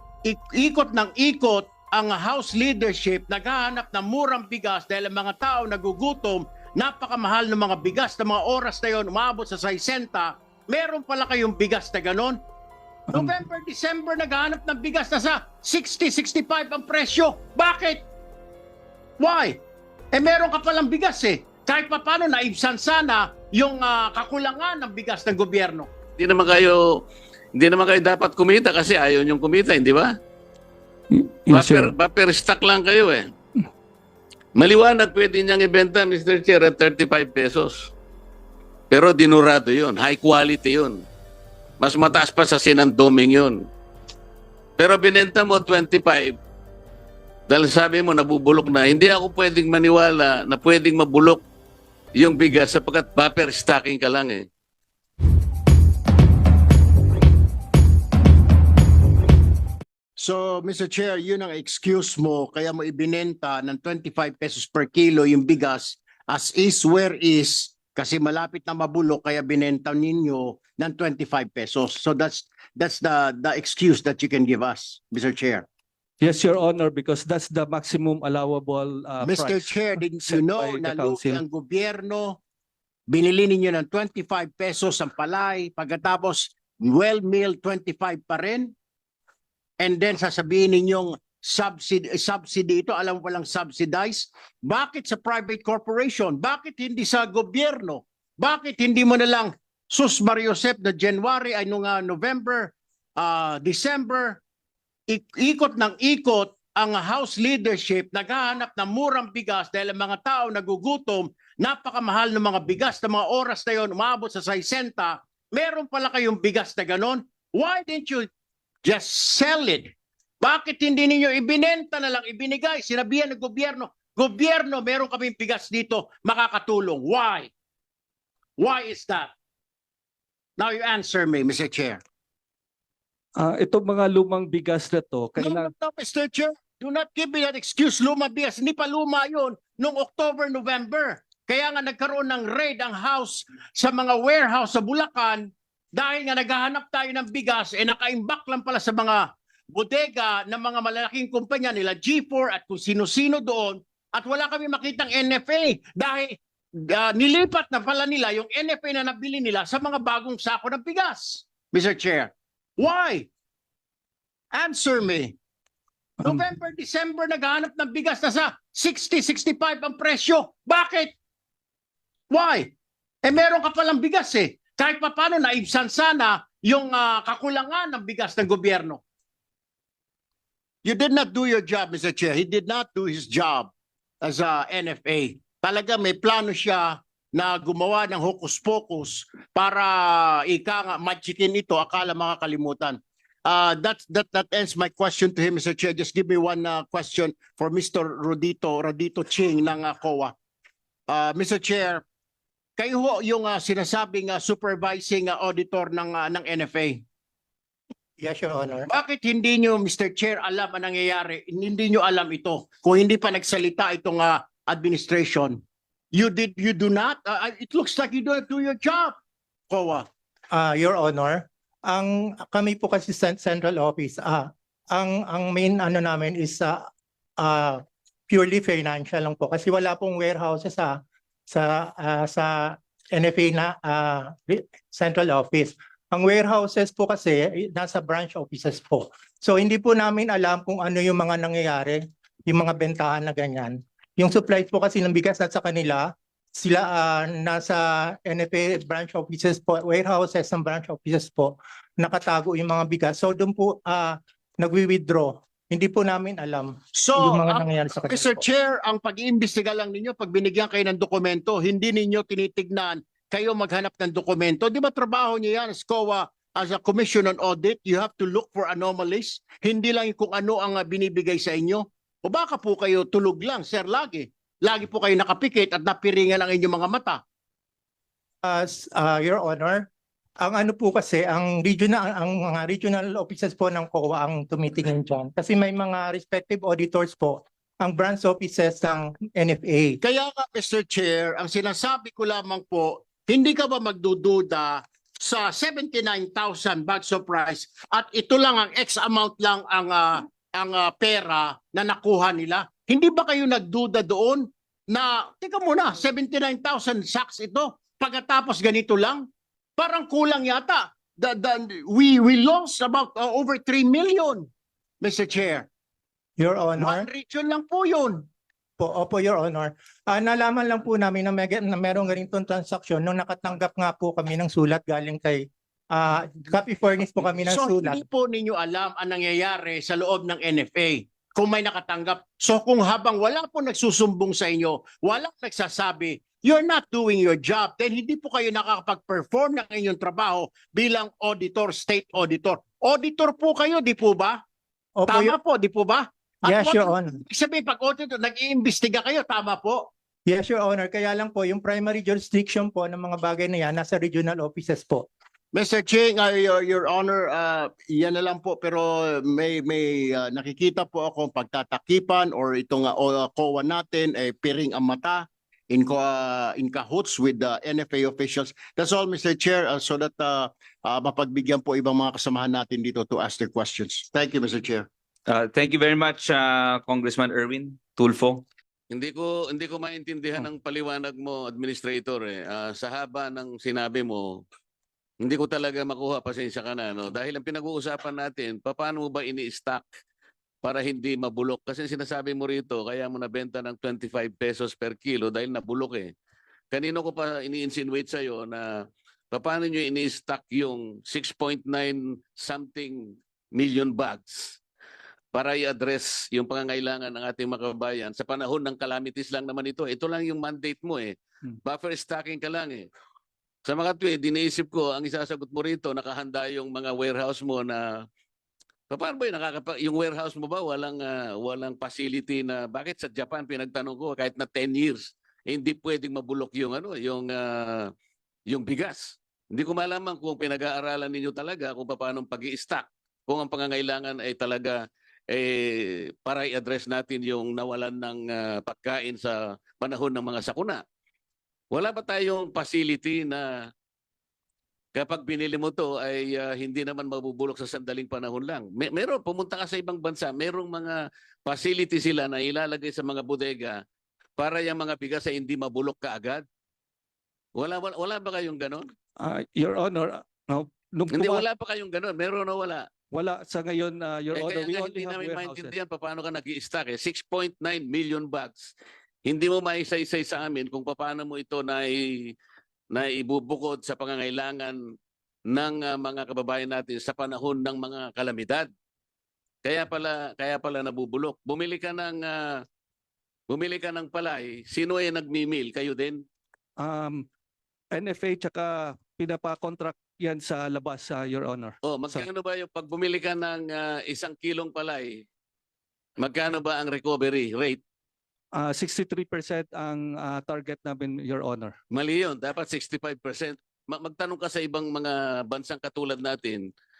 ik- ikot ng ikot ang House leadership naghahanap ng murang bigas dahil ang mga tao nagugutom, napakamahal ng mga bigas na mga oras na yon umabot sa 60, meron pala kayong bigas na ganon. November, December, naghahanap ng bigas na sa 60, 65 ang presyo. Bakit? Why? Eh meron ka palang bigas eh. Kahit pa paano naibsan sana yung ah, kakulangan ng bigas ng gobyerno. Hindi naman kayo hindi naman kayo dapat kumita kasi ayaw niyong kumita, hindi ba? Yes, Buffer, sir. buffer stock lang kayo eh. Maliwanag pwede niyang ibenta, Mr. Chair, at 35 pesos. Pero dinurado yun. High quality yun. Mas mataas pa sa sinandoming yun. Pero binenta mo 25. Dahil sabi mo, nabubulok na. Hindi ako pwedeng maniwala na pwedeng mabulok yung bigas sapagkat buffer stocking ka lang eh. So, Mr. Chair, yun ang excuse mo kaya mo ibinenta ng 25 pesos per kilo yung bigas as is where is kasi malapit na mabulok kaya binenta ninyo ng 25 pesos. So that's that's the the excuse that you can give us, Mr. Chair. Yes, Your Honor, because that's the maximum allowable uh, Mr. price. Chair, didn't set you know by the na lugi council. ang gobyerno, binili ninyo ng 25 pesos ang palay, pagkatapos well meal 25 pa rin, and then sasabihin ninyong subsidy, subsidy ito, alam mo palang subsidize, bakit sa private corporation? Bakit hindi sa gobyerno? Bakit hindi mo na lang sus Mariosep na January ay nung ah, November, ah, December, ikot ng ikot ang House leadership naghahanap ng murang bigas dahil ang mga tao nagugutom, napakamahal ng mga bigas na mga oras na yon umabot sa 60, meron pala kayong bigas na ganon. Why didn't you just sell it? Bakit hindi ninyo ibinenta na lang, ibinigay, sinabihan ng gobyerno, gobyerno, meron kaming bigas dito, makakatulong. Why? Why is that? Now you answer me, Mr. Chair. Uh, itong mga lumang bigas na to, No, kailangan, no, no, Mr. Chair. Do not give me that excuse. Luma bias. Hindi pa luma yun noong October, November. Kaya nga nagkaroon ng raid ang house sa mga warehouse sa Bulacan dahil nga naghahanap tayo ng bigas eh nakaimbak lang pala sa mga bodega ng mga malalaking kumpanya nila G4 at kung sino-sino doon at wala kami makitang NFA dahil ah, nilipat na pala nila yung NFA na nabili nila sa mga bagong sako ng bigas. Mr. Chair, why? Answer me. um, November, December, naghahanap ng bigas na sa 60, 65 ang presyo. Bakit? Why? Eh meron ka palang bigas eh. Kahit pa paano naibsan sana yung ah, kakulangan ng bigas ng gobyerno. You did not do your job, Mr. Chair. He did not do his job as a NFA. Talaga may plano siya na gumawa ng hokus-pokus para ika nga magikin ito, akala makakalimutan. Uh, that that that ends my question to him, Mr. Chair. Just give me one uh, question for Mr. Rodito, Rodito Ching ng uh, COA. Uh, Mr. Chair, kayo ho yung uh, sinasabing uh, supervising uh, auditor ng uh, ng NFA. Yes, Your Honor. Bakit hindi nyo, Mr. Chair, alam ang nangyayari? Hindi nyo alam ito. Kung hindi pa nagsalita itong uh, administration. You did, you do not? Uh, uh, it looks like you don't do your job, COA. Ah, Your Honor, ang kami po kasi cen- central office, ah, ang ang main ano namin is sa ah, purely financial lang po kasi wala pong warehouses sa sa ah, sa NFA na ah, central office. Ang warehouses po kasi eh, nasa branch offices po. So hindi po namin alam kung ano yung mga nangyayari, yung mga bentahan na ganyan. Yung supplies po kasi ng bigas nasa kanila, sila ah, nasa NFA branch offices po, warehouses ng branch offices po, nakatago yung mga bigas. So doon po ah, nagwi-withdraw. Hindi po namin alam So, yung mga ang- nangyayari sa kanila Mr. po. Chair, ang pag-iimbestiga lang ninyo pag binigyan kayo ng dokumento, hindi ninyo tinitignan kayo maghanap ng dokumento. Di ba trabaho niyo yan as COA as a commission on audit, you have to look for anomalies. Hindi lang kung ano ang ah, binibigay sa inyo. O baka po kayo tulog lang, sir, lagi. Lagi po kayo nakapikit at napiringan ang inyong mga mata. As ah, Your Honor, ang ano po kasi ang regional ang mga regional offices po ng COA ang tumitingin diyan kasi may mga respective auditors po ang branch offices ng NFA. Kaya nga, Mr. Chair, ang sinasabi ko lamang po, hindi ka ba magdududa sa 79,000 bags of rice at ito lang ang X amount lang ang ah, ang ah, pera na nakuha nila? Hindi ba kayo nagduda doon na, teka muna, 79,000 sacks ito, pagkatapos ganito lang? Parang kulang yata. The, the, we, we lost about uh, over 3 million, Mr. Chair. Your Honor. One region lang po yun. Po, opo, Your Honor. Ah, nalaman lang po namin na, may, na merong ganitong transaksyon nung nakatanggap nga po kami ng sulat galing kay ah copy furnace po kami ng So sulat. hindi po ninyo alam ang nangyayari sa loob ng NFA kung may nakatanggap. So kung habang wala po nagsusumbong sa inyo, walang nagsasabi, you're not doing your job, then hindi po kayo nakakapag-perform ng inyong trabaho bilang auditor, state auditor. Auditor po kayo, di po ba? Opo, Tama Your- po, di po ba? At yes, what- Your Honor. Ibig sabihin, pag auditor, nag-iimbestiga kayo, tama po? Yes, Your Honor. Kaya lang po, yung primary jurisdiction po ng mga bagay na yan, nasa regional offices po. Mr. Ching, uh, your, your honor, uh, yan na lang po pero may may uh, nakikita po ako pagtatakipan or itong uh, COA natin eh piring ang mata in uh, in cahoots with the NFA officials. That's all Mr. Chair uh, so that uh, uh, mapagbigyan po ibang mga kasamahan natin dito to ask their questions. Thank you Mr. Chair. Uh, thank you very much, uh, Congressman Erwin Tulfo. Hindi ko hindi ko maintindihan ang paliwanag mo, administrator eh. Ah, sa haba ng sinabi mo, hindi ko talaga makuha pasensya ka na no. Dahil ang pinag-uusapan natin, paano mo ba ini-stack para hindi mabulok? Kasi sinasabi mo rito, kaya mo nabenta ng 25 pesos per kilo dahil nabulok eh. Kanino ko pa ini-insinuate sa'yo na paano nyo ini-stack yung 6.9 something million bags para i-address yung pangangailangan ng ating mga kababayan sa panahon ng calamities lang naman ito. Ito lang yung mandate mo eh. Hmm. Buffer stocking ka lang eh. Sa mga tuwi, diniisip ko, ang isasagot mo rito, nakahanda yung mga warehouse mo na Paano ba yun? Nakakapa- yung warehouse mo ba walang ah, walang facility na bakit sa Japan pinagtanong ko kahit na 10 years eh, hindi pwedeng mabulok yung ano yung ah, yung bigas. Hindi ko malaman kung pinag-aaralan ninyo talaga kung paano pag-i-stock kung ang pangangailangan ay talaga eh, para i-address natin yung nawalan ng ah, pagkain sa panahon ng mga sakuna. Wala ba tayong facility na kapag binili mo to ay ah, hindi naman mabubulok sa sandaling panahon lang? May, meron, pumunta ka sa ibang bansa, merong mga facility sila na ilalagay sa mga bodega para yung mga bigas ay hindi mabulok kaagad. Wala, wala, wala ba kayong ganon? Ah, Your Honor, no, nung Hindi, wala pa kayong ganon. Meron o wala? wala sa ngayon, uh, Your Eh, Honor, kaya we only hindi have namin warehouses. maintindihan pa paano ka nag stock eh. 6.9 million bags. Hindi mo maisa-isay sa amin kung paano mo ito na, na ibubukod sa pangangailangan ng ah, mga kababayan natin sa panahon ng mga kalamidad. Kaya pala kaya pala nabubulok. Bumili ka ng ah, bumili ka ng palay, sino ay nagmi-mill? Kayo din? Um, NFA tsaka pinapa-contract yan sa labas, uh, Your Honor. Oh, magkano ba yung pag bumili ka ng ah, isang kilong palay? Magkano ba ang recovery rate? Ah, 63% ang ah, target namin, Your Honor. Mali yun. Dapat 65%. Ma- magtanong ka sa ibang mga bansang katulad natin,